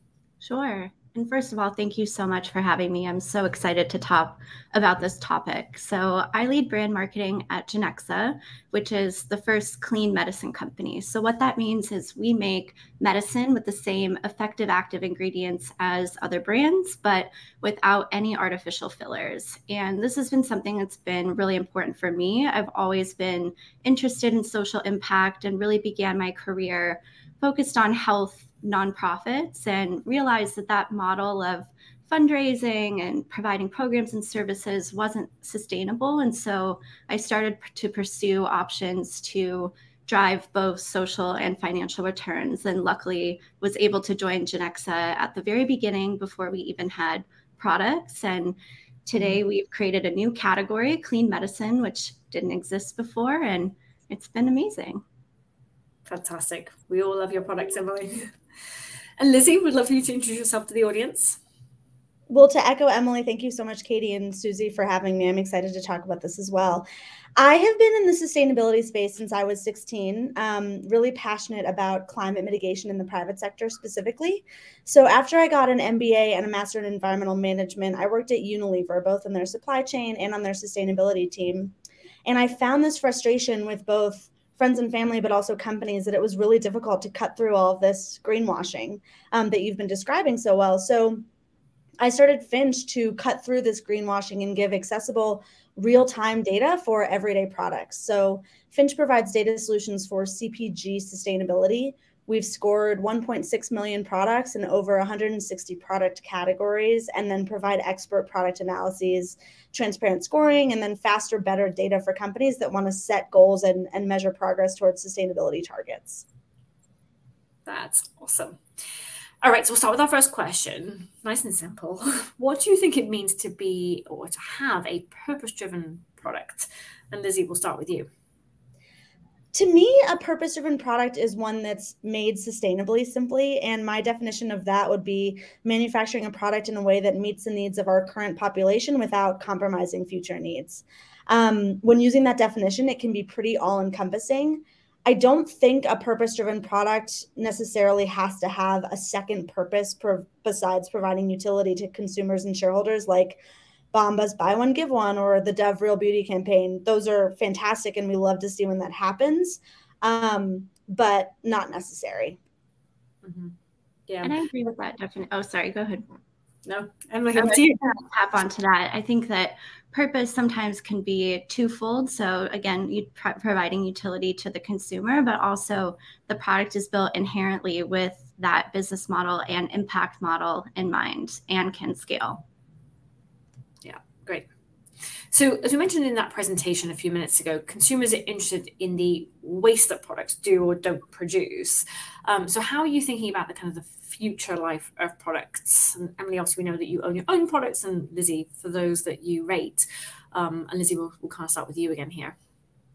Sure. And first of all, thank you so much for having me. I'm so excited to talk about this topic. So, I lead brand marketing at Genexa, which is the first clean medicine company. So, what that means is we make medicine with the same effective active ingredients as other brands, but without any artificial fillers. And this has been something that's been really important for me. I've always been interested in social impact and really began my career focused on health nonprofits and realized that that model of fundraising and providing programs and services wasn't sustainable. And so I started to pursue options to drive both social and financial returns. And luckily was able to join Genexa at the very beginning before we even had products. And today mm-hmm. we've created a new category, clean medicine, which didn't exist before. And it's been amazing. Fantastic. We all love your products, Emily. And Lizzie, would love for you to introduce yourself to the audience. Well, to echo Emily, thank you so much, Katie and Suzy, for having me. I'm excited to talk about this as well. I have been in the sustainability space since I was 16, um, really passionate about climate mitigation in the private sector specifically. So, after I got an MBA and a Master in Environmental Management, I worked at Unilever, both in their supply chain and on their sustainability team. And I found this frustration with both friends and family, but also companies, that it was really difficult to cut through all of this greenwashing um, that you've been describing so well. So, I started Finch to cut through this greenwashing and give accessible real time data for everyday products. So, Finch provides data solutions for CPG sustainability. We've scored 1.6 million products in over 160 product categories, and then provide expert product analyses, transparent scoring, and then faster, better data for companies that want to set goals and, and measure progress towards sustainability targets. That's awesome. All right, so we'll start with our first question. Nice and simple. What do you think it means to be or to have a purpose driven product? And Lizzie, we'll start with you. To me, a purpose driven product is one that's made sustainably, simply. And my definition of that would be manufacturing a product in a way that meets the needs of our current population without compromising future needs. Um, when using that definition, it can be pretty all encompassing. I don't think a purpose driven product necessarily has to have a second purpose besides providing utility to consumers and shareholders, like Bombas Buy One Give One or the Dove Real Beauty campaign. Those are fantastic, and we love to see when that happens, um, but not necessary. Mm-hmm. Yeah, and I agree with that. Definitely. Oh, sorry. Go ahead. No, I'm looking to you. Tap onto that. I think that purpose sometimes can be twofold. So again, you providing utility to the consumer, but also the product is built inherently with that business model and impact model in mind and can scale. So, as we mentioned in that presentation a few minutes ago, consumers are interested in the waste that products do or don't produce. Um, so, how are you thinking about the kind of the future life of products? And Emily, also, we know that you own your own products, and Lizzie, for those that you rate. Um, and Lizzie, we'll, we'll kind of start with you again here.